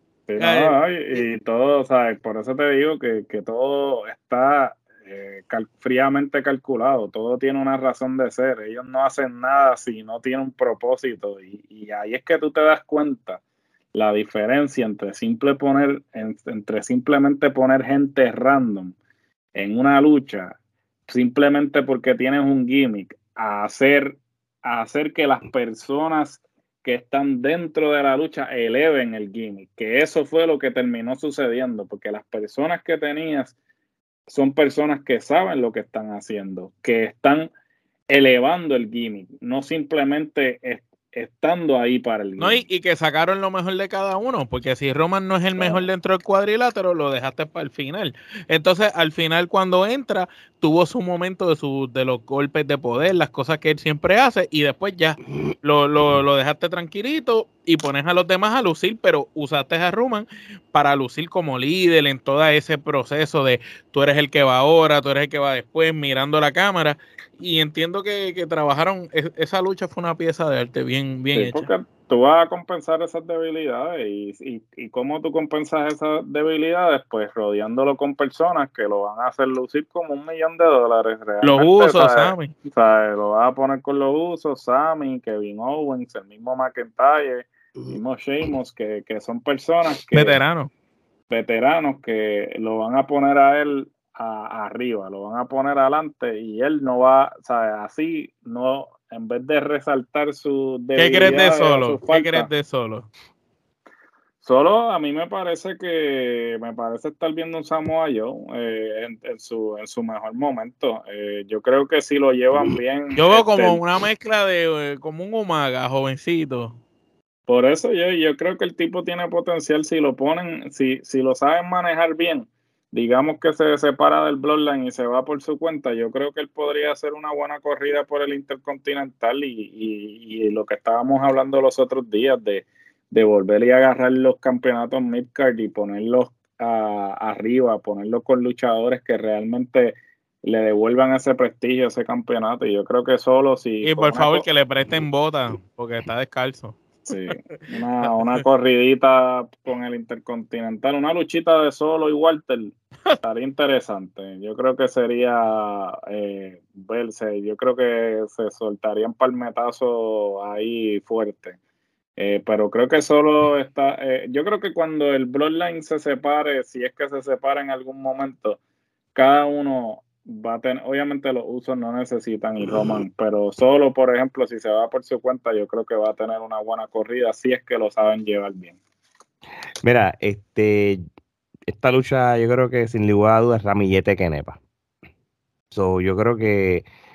y, todo, ¿sabes? Por eso te digo que, todo está eh, fríamente calculado, todo tiene una razón de ser, ellos no hacen nada si no tienen un propósito y, ahí es que tú te das cuenta la diferencia entre simple poner entre simplemente poner gente random en una lucha simplemente porque tienes un gimmick a hacer a hacer que las personas que están dentro de la lucha eleven el gimmick, que eso fue lo que terminó sucediendo, porque las personas que tenías son personas que saben lo que están haciendo, que están elevando el gimmick, no simplemente estando ahí para el No, y, que sacaron lo mejor de cada uno, porque si Roman no es el mejor dentro del cuadrilátero, lo dejaste para el final. Entonces, al final, cuando entra, tuvo su momento de, su, de los golpes de poder, las cosas que él siempre hace, y después ya lo, lo, lo dejaste tranquilito y pones a los demás a lucir, pero usaste a Roman para lucir como líder en todo ese proceso de tú eres el que va ahora, tú eres el que va después, mirando la cámara y entiendo que, trabajaron, esa lucha fue una pieza de arte bien, bien hecha. Porque tú vas a compensar esas debilidades y, y, cómo tú compensas esas debilidades, pues rodeándolo con personas que lo van a hacer lucir como un millón de dólares. Los usos, Sammy. lo vas a poner con los usos, Sammy, Kevin Owens, el mismo McIntyre, el mismo Sheamus, que, que son personas que... Veteranos. Veteranos que lo van a poner a él arriba, lo van a poner adelante y él no va, o sea, así no, en vez de resaltar su ¿Qué crees de solo? ¿Qué crees de solo? Solo a mí me parece que me parece estar viendo un Samoa Joe eh, en, su, en su mejor momento. Eh, yo creo que si lo llevan bien. Yo veo como este, una mezcla de eh, como un Umaga, jovencito. Por eso yo, yo creo que el tipo tiene potencial si lo ponen, si, si lo saben manejar bien digamos que se separa del Bloodline y se va por su cuenta, yo creo que él podría hacer una buena corrida por el Intercontinental y, lo que estábamos hablando los otros días de, de volver y agarrar los campeonatos midcard y ponerlos arriba, ponerlos con luchadores que realmente le devuelvan ese prestigio, ese campeonato. Y yo creo que solo si... Y por favor que le presten botas, porque está descalzo. Sí, una, una corridita con el Intercontinental, una luchita de solo y Walter estaría interesante. Yo creo que sería eh, verse, yo creo que se soltarían palmetazos ahí fuerte. Eh, pero creo que solo está, eh, yo creo que cuando el Bloodline se separe, si es que se separa en algún momento, cada uno va a tener, obviamente los usos no necesitan y Roman, pero solo, por ejemplo, si se va por su cuenta, yo creo que va a tener una buena corrida si es que lo saben llevar bien. Mira, este, esta lucha yo creo que sin lugar a dudas ramillete que nepa. So, yo creo que